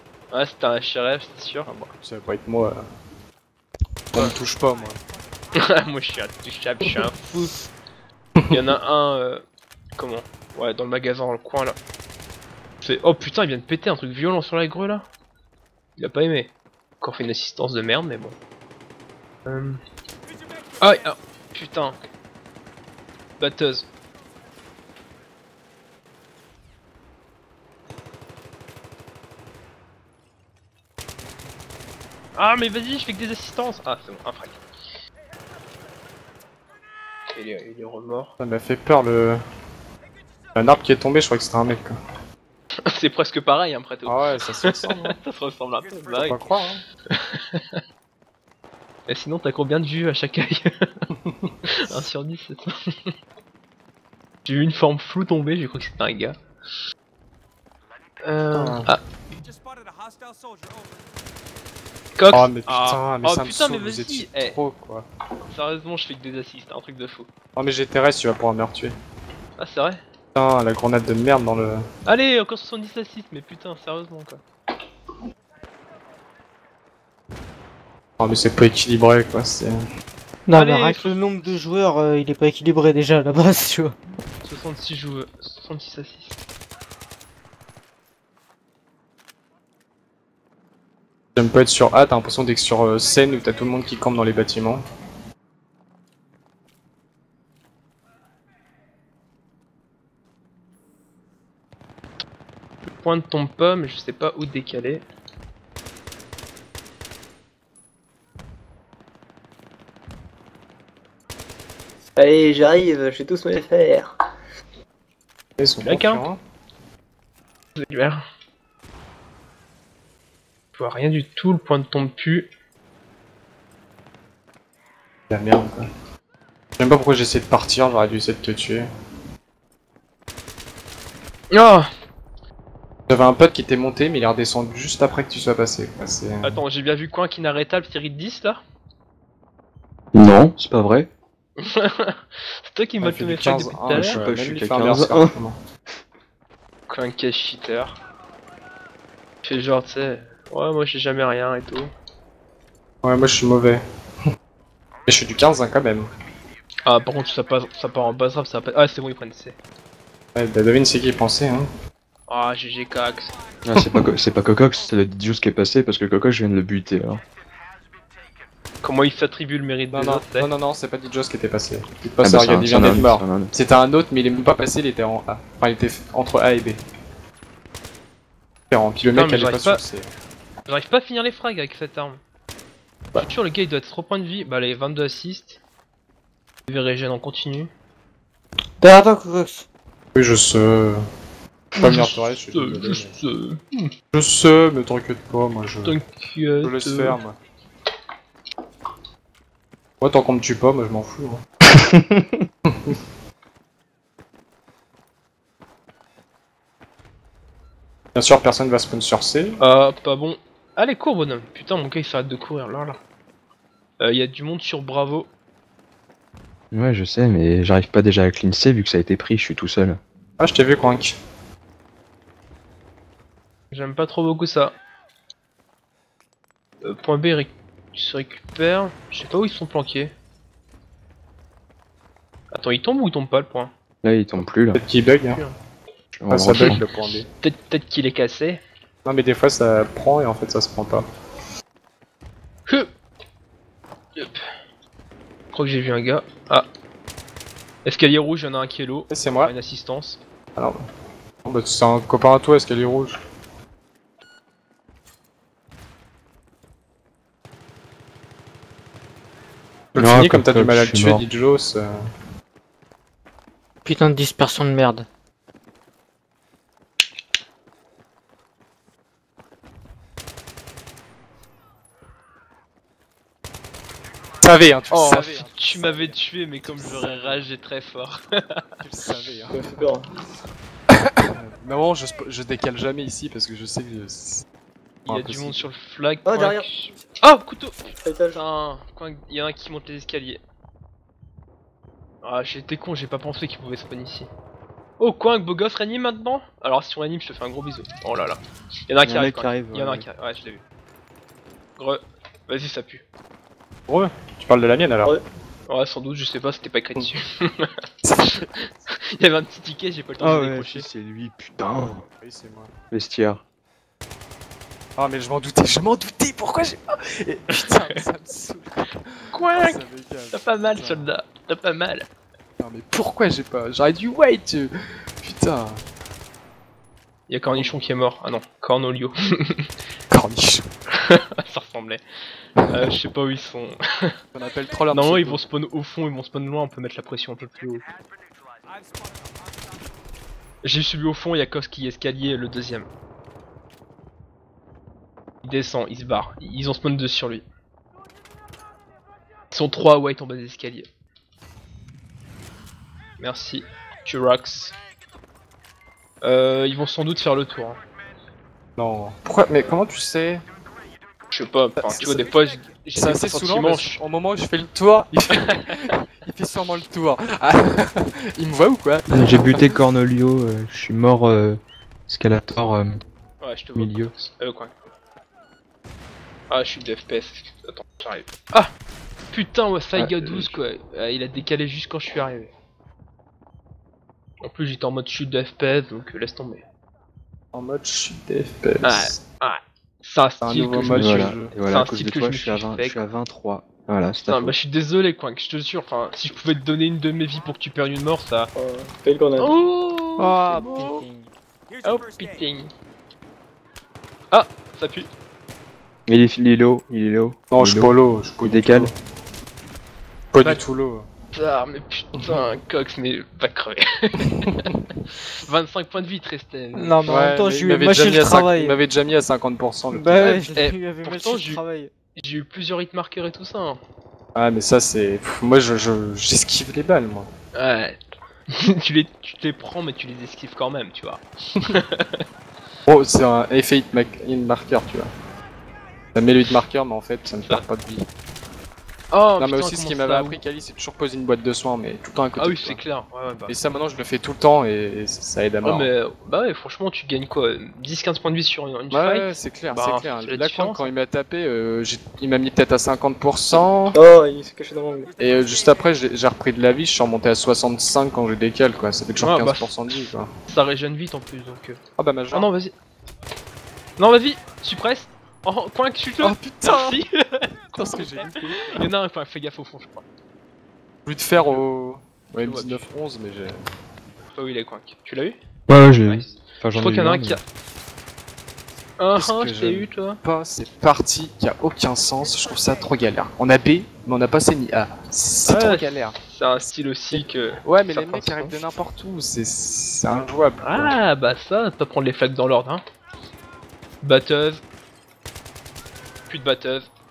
Ouais, c'était un HRF, c'est sûr. Ça va pas être moi. euh. Ça me touche pas, moi. Moi je suis intouchable, je suis un fou. Il y en a un. euh, comment? Ouais, dans le magasin, dans le coin là. C'est. Oh putain, il vient de péter un truc violent sur la grue là. Il a pas aimé. Encore fait une assistance de merde, mais bon. Euh... Ah, ah, putain. Batteuse. Ah, mais vas-y, je fais que des assistances. Ah, c'est bon, un frag. Il est, il est remords. Ça m'a fait peur le. Un arbre qui est tombé, je crois que c'était un mec. Quoi. c'est presque pareil, hein, prêt Ah ouais, ça se ressemble. hein. Ça se ressemble un peu, Faut bah oui. pas croire. Hein. Et sinon, t'as combien de vues à chaque œil 1 sur 10, c'est ça J'ai vu une forme floue tomber, j'ai cru que c'était un gars. Euh... Ah, Cox Oh mais putain, Ah. mais Oh, ça me putain, saoule, mais vous vas-y, étiez eh. trop quoi. Sérieusement, je fais que des assists, un truc de fou. Oh mais j'ai Thérèse, tu vas pouvoir me retuer. Ah, c'est vrai Putain, la grenade de merde dans le... Allez, encore 70 assists, mais putain, sérieusement quoi. Oh mais c'est pas équilibré quoi, c'est... Non, Allez, mais avec le nombre de joueurs, euh, il est pas équilibré déjà à la base, tu vois. 66 joueurs, 66 assists. J'aime pas être sur A, t'as l'impression d'être sur euh, scène où t'as tout le monde qui campe dans les bâtiments. Le point ne tombe pas, mais je sais pas où décaler. Allez, j'arrive, je vais tous me faire. Ils sont. C'est clair. Je vois rien du tout, le point ne tombe plus. La merde quoi. Je sais même pas pourquoi j'essaie de partir, j'aurais dû essayer de te tuer. Oh J'avais un pote qui était monté mais il est redescendu juste après que tu sois passé quoi. Attends, j'ai bien vu coin inarrêtable, série de 10 là? Non, c'est pas vrai. C'est toi qui m'as fait fait mes 15 depuis tout ah, à l'heure je sais pas, je suis qu'à faire un 15. berserk, comment. Coin cash cheater. Fait genre, tu sais, ouais, moi j'ai jamais rien et tout. Ouais, moi je suis mauvais. Mais je suis du 15 hein, quand même. Ah, par contre, ça, passe, ça part en base rap, ça va pas. Ah, c'est bon, ils prennent C. Ouais, bah devine c'est qui pensait hein. Ah, GG Cax. Ah, c'est pas, Co- c'est pas Cocox, c'est le Didius qui est passé parce que Cocox, je viens de le buter. Alors. Comment il s'attribue le mérite Non, des non, autres, non, non, non, c'est pas Dijos qui était passé. Pas Ah, ça, bah, un- il vient d'être mort. C'était un autre, mais il est même pas passé, il était en A. Enfin, il était entre A et B. Différent. Puis le mec, pas j'arrive sur pas-. J'arrive pas à finir les frags avec cette arme. Je suis sûr, le gars il doit être 3 points de vie. Bah, les 22 assists. VRGN en continu. Derrière toi, Cocox. Oui, je sais. Pas je désolé, juste, mais- euh, Je sais, mais t'inquiète pas, moi je. t'inquiète. Je laisse faire, moi. Moi, tant qu'on me tue pas, moi je m'en fous. hein. Bien sûr, personne va spawn sur C. Ah, pas bon. Allez, cours, bonhomme. Putain, mon gars il s'arrête de courir là, là. Euh, y a du monde sur Bravo. Ouais, je sais, mais j'arrive pas déjà à clean C vu que ça a été pris, je suis tout seul. Ah, je t'ai vu, Quank. J'aime pas trop beaucoup ça. Euh, point B, réc- se récupère. Je sais pas où ils sont planqués. Attends, il tombe ou il tombe pas le point? Là, il tombe plus là. Peut-être qu'il bug. Hein. On Ah, ça bug le point B. Peut-être qu'il est cassé. Non, mais des fois ça prend et en fait ça se prend pas. Je crois que j'ai vu un gars. Ah. Escalier rouge, il y en a un qui est low. C'est moi. Une assistance. Alors. Bon, bah, c'est un copain à toi, est rouge Le comme t'as du mal à le tuer, euh. Putain de dispersion de merde. Tu savais, hein, tu Oh, le savais. hein, tu m'avais tué, mais comme j'aurais ragé très fort. tu le savais. Hein. Non, je, sp- je décale jamais ici parce que je sais que. je- Il y a du monde sur le flag. Oh, derrière. que- Oh, couteau. Putain, il y en a un qui monte les escaliers. Ah, j'étais con, j'ai pas pensé qu'il pouvait spawn ici. Oh, quoi, beau gosse, réanime maintenant? Alors, si on réanime, je te fais un gros bisou. Oh là là. Il y en a un qui arrive. Il y en a un qui arrive. Ouais, je l'ai vu. Gre. Vas-y, ça pue. Tu parles de la mienne alors Ouais. Ouais, sans doute, je sais pas, c'était pas écrit dessus. Il y avait un petit ticket, j'ai pas le temps Ah de ouais, décrocher. si, c'est lui, putain. Oui, c'est moi. Vestiaire. Ah, mais je m'en doutais, je m'en doutais, pourquoi j'ai pas. Et, putain, ça me saoule. Quoi. T'as pas mal, Putain. soldat. T'as pas mal. Non, mais pourquoi j'ai pas. J'aurais dû wait euh. Putain, Il y a Cornichon qui est mort. Ah non, Cornolio. corniche. ça ressemblait. Euh, je sais pas où ils sont. On appelle trop leur Normalement, ils vont spawn au fond, ils vont spawn loin, on peut mettre la pression un peu plus haut. J'ai subi au fond, il y a Koski escalier, le deuxième. Il descend, il se barre. Ils ont spawn deux sur lui. Ils sont trois à white en bas des escaliers. Merci. Turax. Euh, ils vont sans doute faire le tour. hein. Non. Pourquoi Mais comment tu sais? Je sais pas, enfin, tu vois, des fois, j'ai C'est assez saoulant je- qu'au moment où je fais le tour, il fait, il fait sûrement le tour. Ah, il me voit ou quoi? J'ai buté Cornelio, euh, je suis mort euh, Scalator euh, Ouais, je te vois. milieu. Euh, quoi. Ah, je suis de FPS. Attends, j'arrive. Ah Putain, ouais, Saiga Ah, 12, quoi. Ah, il a décalé juste quand je suis arrivé. En plus, j'étais en mode chute de FPS, donc euh, laisse tomber. En mode chute FPS. C'est un C'est un style nouveau que je mode me de suis... voilà, C'est un style de que toi, je je me suis à suis 20, fait, je suis à 23. Voilà, c'est bah je suis désolé, quoi, que je te jure, enfin, si je pouvais te donner une de mes vies pour que tu perdes une mort, ça... Euh, Fais le grenade. Oh Ah, c'est beau. putain. Oh, putain Ah Ça pue Il est, il est low, il est low. Non, je suis pas low. Je suis du décale. Pas du tout low. Ah, mais putain, Cox, mais va crever 25 points de vie, Tristan Non, mais en même temps, j'ai eu mâché déjà mis le travail. Il m'avait déjà mis à 50%. Le Bah ouais, Eh, eu j'ai- le travail. J'ai eu plusieurs hit marqueurs et tout ça. hein. Ah, mais ça, c'est. Moi, je, je- j'esquive les balles, moi. Ouais. tu, les, tu te les prends, mais tu les esquives quand même, tu vois. Oh, c'est un effet hit, ma- hit marker, tu vois. Ça met le hit marker, mais en fait, ça ne perd pas de vie. Oh, non, mais aussi, ce qui m'avait appris, Kali, c'est toujours poser une boîte de soins, mais tout le temps à côté. Ah oui, de c'est clair. Ouais, ouais, bah. Et ça, maintenant, je le fais tout le temps et, et ça aide à Oh, mort. mais bah ouais, franchement, tu gagnes quoi 10-15 points de vie sur une, une Ouais, fight ouais, c'est clair, Bah, c'est clair. Là, quand, il m'a tapé, euh, j'ai- il m'a mis peut-être à 50%. Oh, il s'est caché dans l'angle. Et euh, juste après, j'ai repris de la vie, je suis remonté à 65 quand je décale, quoi. Ça fait toujours Ouais, bah, 15% de vie, quoi. Ça régène vite en plus, donc. euh. Ah bah, major. Ah non, vas-y. Non, vas-y, suppresse. Oh, coin que chute Oh putain Merci Putain, ce que j'ai loupé. Il y en a un, enfin, fais gaffe au fond, je crois. J'ai voulu te faire au. Ouais, Je vois 19-11, mais j'ai. Je sais pas où il est, coin. Tu l'as eu Ouais, ouais, j'ai. Nice. Enfin, Je j'en crois ai qu'il y en a eu un qui a. Ah, ah, je t'ai eu, toi. Pas, c'est parti qui a aucun sens, je trouve ça trop galère. On a B, mais on a passé ni A. C'est Ouais, trop galère. C'est un style aussi que. Ouais, mais les mecs arrivent de n'importe où, c'est c'est injouable. Ah, bah ça, pas prendre les flaques dans l'ordre, hein. Batteuse. Plus de batteuse.